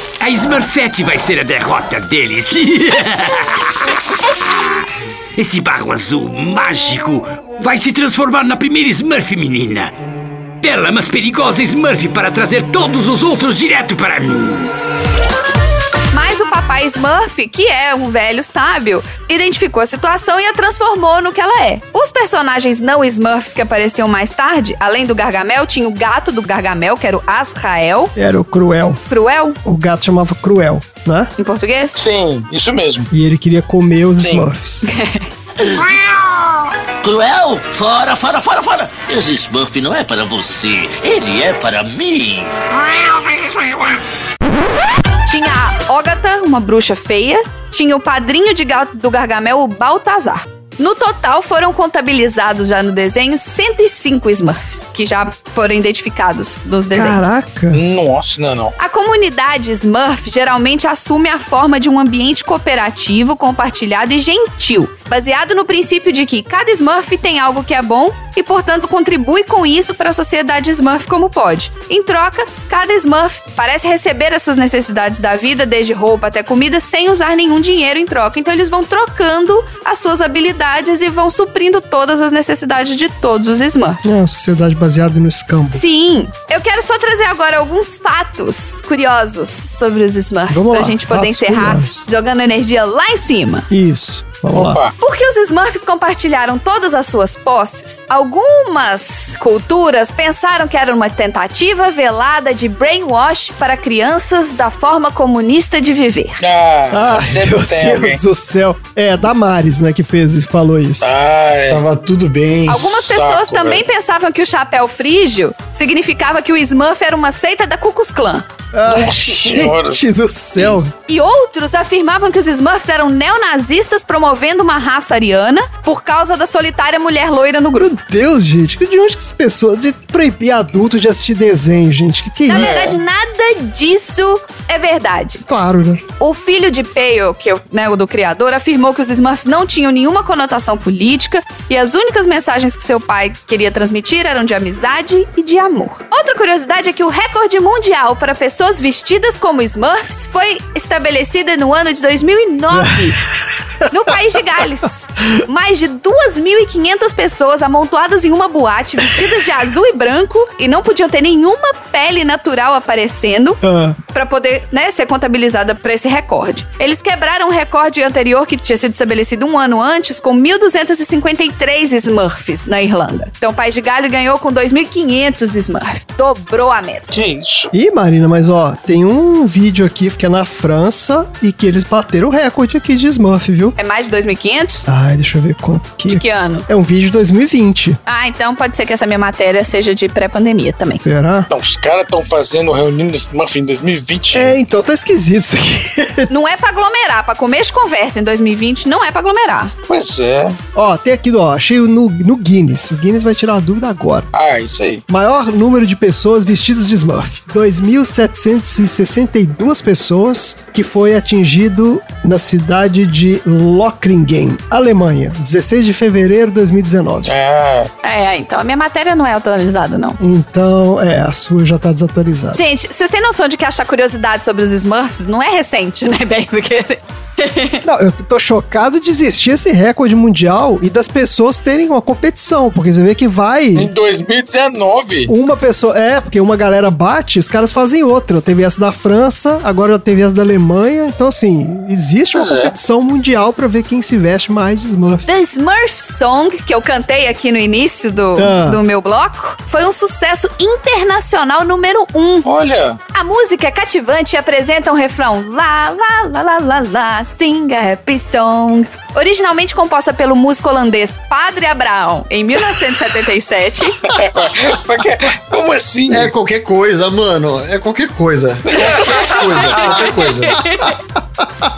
A Smurfette vai ser a derrota deles. Esse barro azul mágico vai se transformar na primeira Smurf menina. Bela, mas perigosa Smurf para trazer todos os outros direto para mim. Mas o papai Smurf, que é um velho sábio, identificou a situação e a transformou no que ela é. Os personagens não Smurfs que apareciam mais tarde, além do Gargamel, tinha o gato do Gargamel, que era o Azrael, Era o Cruel. cruel O gato chamava Cruel, né? em português. Sim, isso mesmo. E ele queria comer os Sim. Smurfs. Cruel? Fora, fora, fora, fora! Esse Smurf não é para você, ele é para mim! Tinha a Ogata, uma bruxa feia, tinha o padrinho de gato do Gargamel, o Baltazar. No total foram contabilizados já no desenho 105 Smurfs, que já foram identificados nos desenhos. Caraca! Nossa, não, não. A comunidade Smurf geralmente assume a forma de um ambiente cooperativo, compartilhado e gentil, baseado no princípio de que cada Smurf tem algo que é bom e, portanto, contribui com isso para a sociedade Smurf como pode. Em troca, cada Smurf parece receber essas necessidades da vida, desde roupa até comida, sem usar nenhum dinheiro em troca. Então, eles vão trocando as suas habilidades e vão suprindo todas as necessidades de todos os Smurfs. É uma sociedade baseada no escambo. Sim, eu quero só trazer agora alguns fatos curiosos sobre os Smurfs Vamos pra lá, gente poder fatos encerrar curiosos. Ah. jogando energia lá em cima. Isso. Vamos lá. Opa. Porque os Smurfs compartilharam todas as suas posses, algumas culturas pensaram que era uma tentativa velada de brainwash para crianças da forma comunista de viver. Ah, Ai, sempre meu tem alguém. Deus do céu. É, Damares, né, que fez e falou isso. Ah, é. Tava tudo bem. Algumas saco, pessoas também velho. pensavam que o chapéu frígio significava que o Smurf era uma seita da Ku Klux Klan. Ai, Nossa senhora. gente do céu. E outros afirmavam que os Smurfs eram neonazistas promovendo uma raça ariana por causa da solitária mulher loira no Meu grupo. Deus, gente. De onde que as pessoas... De proibir adulto de assistir desenho, gente. Que que é Na isso? verdade, nada disso é verdade. Claro, né? O filho de Pale, que é o, né, o do criador, afirmou que os Smurfs não tinham nenhuma conotação política e as únicas mensagens que seu pai queria transmitir eram de amizade e de amor. Outra curiosidade é que o recorde mundial para pessoas vestidas como Smurfs foi estabelecida no ano de 2009. No país de Gales, mais de 2.500 pessoas amontoadas em uma boate, vestidas de azul e branco, e não podiam ter nenhuma pele natural aparecendo, Ah, Pra poder né, ser contabilizada pra esse recorde. Eles quebraram o recorde anterior que tinha sido estabelecido um ano antes com 1.253 Smurfs na Irlanda. Então o País de Gales ganhou com 2.500 Smurfs. Dobrou a meta. Que isso? Ih, Marina, mas ó, tem um vídeo aqui que é na França e que eles bateram o recorde aqui de Smurf, viu? É mais de 2.500? Ai, deixa eu ver quanto que. De que ano? É um vídeo de 2020. Ah, então pode ser que essa minha matéria seja de pré-pandemia também. Será? Não, os caras estão fazendo reunindo Smurf em 2020. É, então tá esquisito isso aqui. Não é pra aglomerar, pra comer de conversa em 2020 não é pra aglomerar. Pois é. ó, tem aqui, ó, achei no, no Guinness. O Guinness vai tirar a dúvida agora. Ah, isso aí. Maior número de pessoas vestidas de Smurf. 2.762 pessoas que foi atingido na cidade de Lockringen, Alemanha, 16 de fevereiro de 2019. Ah, É, então a minha matéria não é atualizada, não. Então, é, a sua já tá desatualizada. Gente, vocês têm noção de que achar curiosidade sobre os Smurfs não é recente, né, bem? Porque assim, Não, eu tô chocado de existir esse recorde mundial e das pessoas terem uma competição, porque você vê que em vai. 2019. Uma pessoa. É, porque uma galera bate, os caras fazem outra. Teve essa da França, agora teve essa da Alemanha. Então, assim, existe uma Pois é. competição mundial pra ver quem se veste mais de Smurf. The Smurf Song, que eu cantei aqui no início do, Ah. do meu bloco, foi um sucesso internacional número um. Olha, A A música é cativante e apresenta um refrão lá, lá, lá, lá, lá, lá, sing a happy song. Originalmente composta pelo músico holandês Padre Abraão em 1977. Porque- Como assim? É qualquer coisa, mano. É qualquer coisa. Qualquer coisa, qualquer coisa.